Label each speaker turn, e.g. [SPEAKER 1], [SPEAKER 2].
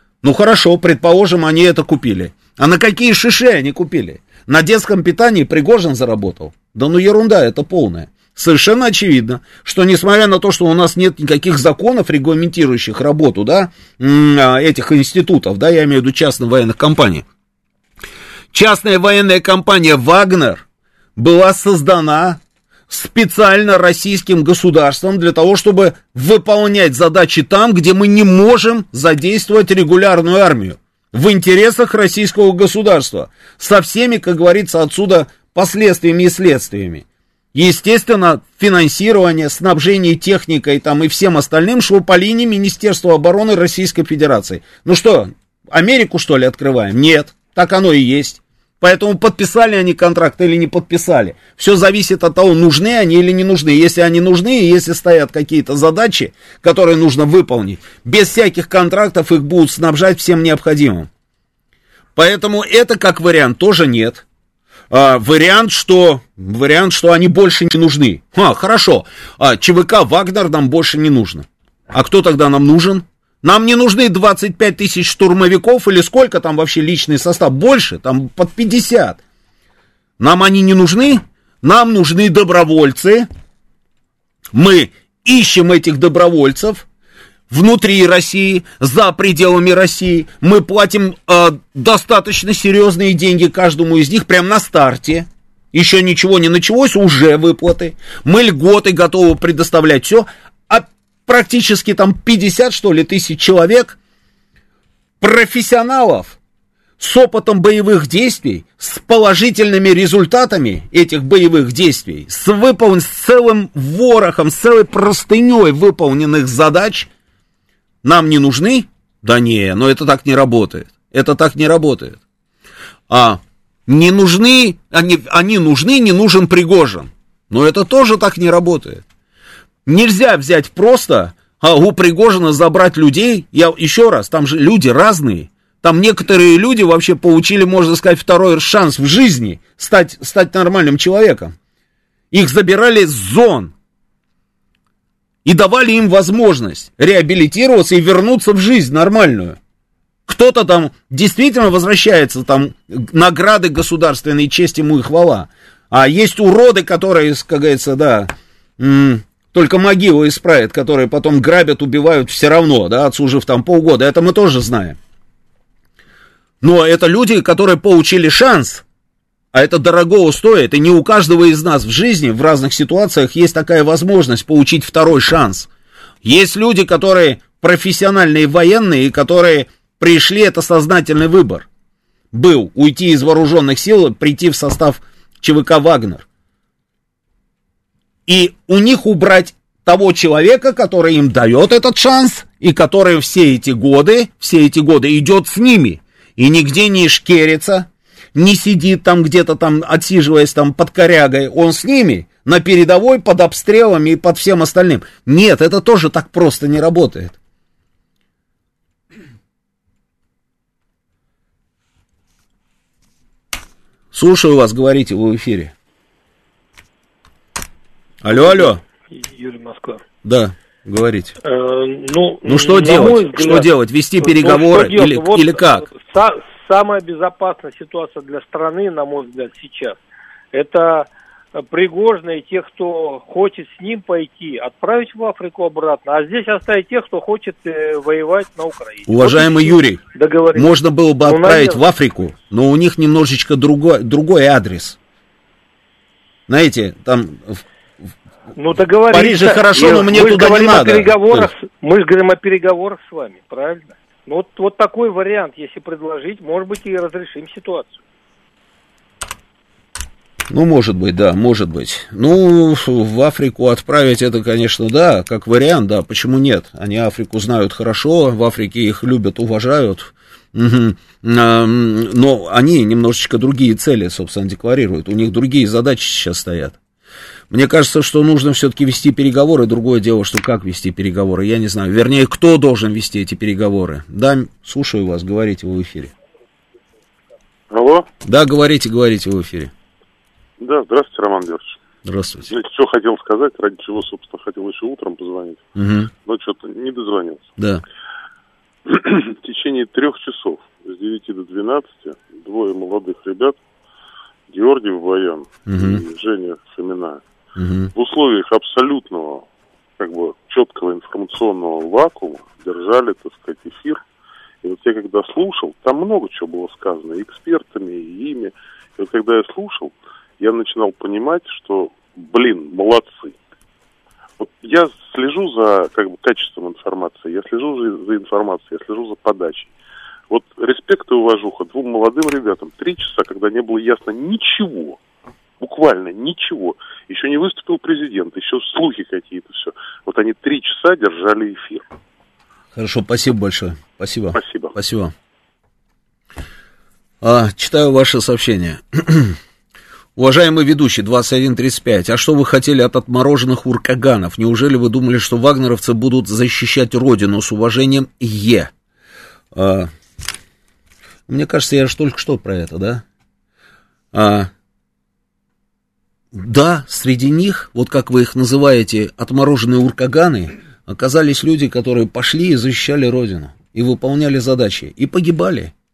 [SPEAKER 1] Ну хорошо, предположим, они это купили. А на какие шиши они купили? На детском питании Пригожин заработал. Да ну ерунда, это полная совершенно очевидно, что несмотря на то, что у нас нет никаких законов, регламентирующих работу, да, а, этих институтов, да, я имею в виду частных военных компаний, частная военная компания «Вагнер» была создана специально российским государством для того, чтобы выполнять задачи там, где мы не можем задействовать регулярную армию в интересах российского государства, со всеми, как говорится, отсюда последствиями и следствиями. Естественно, финансирование, снабжение техникой там и всем остальным шло по линии Министерства обороны Российской Федерации. Ну что, Америку что ли открываем? Нет, так оно и есть. Поэтому подписали они контракт или не подписали. Все зависит от того, нужны они или не нужны. Если они нужны, и если стоят какие-то задачи, которые нужно выполнить, без всяких контрактов их будут снабжать всем необходимым. Поэтому это как вариант тоже нет а, вариант, что, вариант, что они больше не нужны. А, хорошо, а, ЧВК Вагнер нам больше не нужно. А кто тогда нам нужен? Нам не нужны 25 тысяч штурмовиков или сколько там вообще личный состав? Больше, там под 50. Нам они не нужны, нам нужны добровольцы. Мы ищем этих добровольцев, внутри России, за пределами России. Мы платим э, достаточно серьезные деньги каждому из них прямо на старте. Еще ничего не началось, уже выплаты. Мы льготы готовы предоставлять все. А практически там 50, что ли, тысяч человек, профессионалов, с опытом боевых действий, с положительными результатами этих боевых действий, с, выпол... с целым ворохом, с целой простыней выполненных задач – нам не нужны? Да не, но это так не работает. Это так не работает. А Не нужны, они, они нужны, не нужен Пригожин. Но это тоже так не работает. Нельзя взять просто, а у Пригожина забрать людей. Я еще раз, там же люди разные. Там некоторые люди вообще получили, можно сказать, второй шанс в жизни стать, стать нормальным человеком. Их забирали с зон. И давали им возможность реабилитироваться и вернуться в жизнь нормальную. Кто-то там действительно возвращается, там награды государственной честь ему и хвала. А есть уроды, которые, как говорится, да, только могилу исправят, которые потом грабят, убивают все равно, да, отслужив там полгода. Это мы тоже знаем. Но это люди, которые получили шанс, а это дорого стоит, и не у каждого из нас в жизни, в разных ситуациях есть такая возможность получить второй шанс. Есть люди, которые профессиональные военные, которые пришли, это сознательный выбор. Был уйти из вооруженных сил, прийти в состав ЧВК «Вагнер». И у них убрать того человека, который им дает этот шанс, и который все эти годы, все эти годы идет с ними – и нигде не шкерится, не сидит там где-то там, отсиживаясь там под корягой, он с ними, на передовой, под обстрелами и под всем остальным. Нет, это тоже так просто не работает. Слушаю вас, говорите вы в эфире. Алло, алло.
[SPEAKER 2] Юрий Москва.
[SPEAKER 1] Да. Говорить.
[SPEAKER 2] Э, ну,
[SPEAKER 1] ну что делать? Взгляд, что делать? Вести ну, переговоры ну, или, вот, или как?
[SPEAKER 2] Са, самая безопасная ситуация для страны, на мой взгляд, сейчас, это Пригожные, тех, кто хочет с ним пойти, отправить в Африку обратно, а здесь оставить тех, кто хочет э, воевать на Украине.
[SPEAKER 1] Уважаемый вот Юрий, можно было бы ну, отправить в Африку, но у них немножечко другой, другой адрес. Знаете, там
[SPEAKER 2] ну договориться.
[SPEAKER 1] Париже хорошо, но мне мы туда не надо.
[SPEAKER 2] О переговорах, мы же говорим о переговорах с вами, правильно? Ну вот, вот такой вариант, если предложить, может быть, и разрешим ситуацию.
[SPEAKER 1] Ну, может быть, да, может быть. Ну, в Африку отправить это, конечно, да, как вариант, да, почему нет? Они Африку знают хорошо, в Африке их любят, уважают. Угу. Но они немножечко другие цели, собственно, декларируют. У них другие задачи сейчас стоят. Мне кажется, что нужно все-таки вести переговоры. Другое дело, что как вести переговоры, я не знаю. Вернее, кто должен вести эти переговоры. Да, слушаю вас, говорите вы в эфире.
[SPEAKER 3] Алло?
[SPEAKER 1] Да, говорите, говорите вы в эфире.
[SPEAKER 3] Да, здравствуйте, Роман Георгиевич.
[SPEAKER 1] Здравствуйте.
[SPEAKER 3] Знаете, что хотел сказать, ради чего, собственно, хотел еще утром позвонить, угу. но что-то не дозвонился.
[SPEAKER 1] Да.
[SPEAKER 3] В течение трех часов, с 9 до 12, двое молодых ребят, Георгий Баян угу. и Женя Фомина, в условиях абсолютного, как бы, четкого информационного вакуума держали, так сказать, эфир. И вот я когда слушал, там много чего было сказано, и экспертами, и ими. И вот когда я слушал, я начинал понимать, что, блин, молодцы. Вот я слежу за как бы, качеством информации, я слежу за, за информацией, я слежу за подачей. Вот респект и уважуха двум молодым ребятам. Три часа, когда не было ясно ничего, буквально ничего. Еще не выступил президент, еще слухи какие-то, все. Вот они три часа держали эфир.
[SPEAKER 1] Хорошо, спасибо большое. Спасибо.
[SPEAKER 3] Спасибо.
[SPEAKER 1] Спасибо. А, читаю ваше сообщение. Уважаемый ведущий, 2135, а что вы хотели от отмороженных уркаганов? Неужели вы думали, что вагнеровцы будут защищать родину с уважением Е? А, мне кажется, я же только что про это, да? А, да, среди них, вот как вы их называете, отмороженные уркаганы, оказались люди, которые пошли и защищали Родину, и выполняли задачи, и погибали.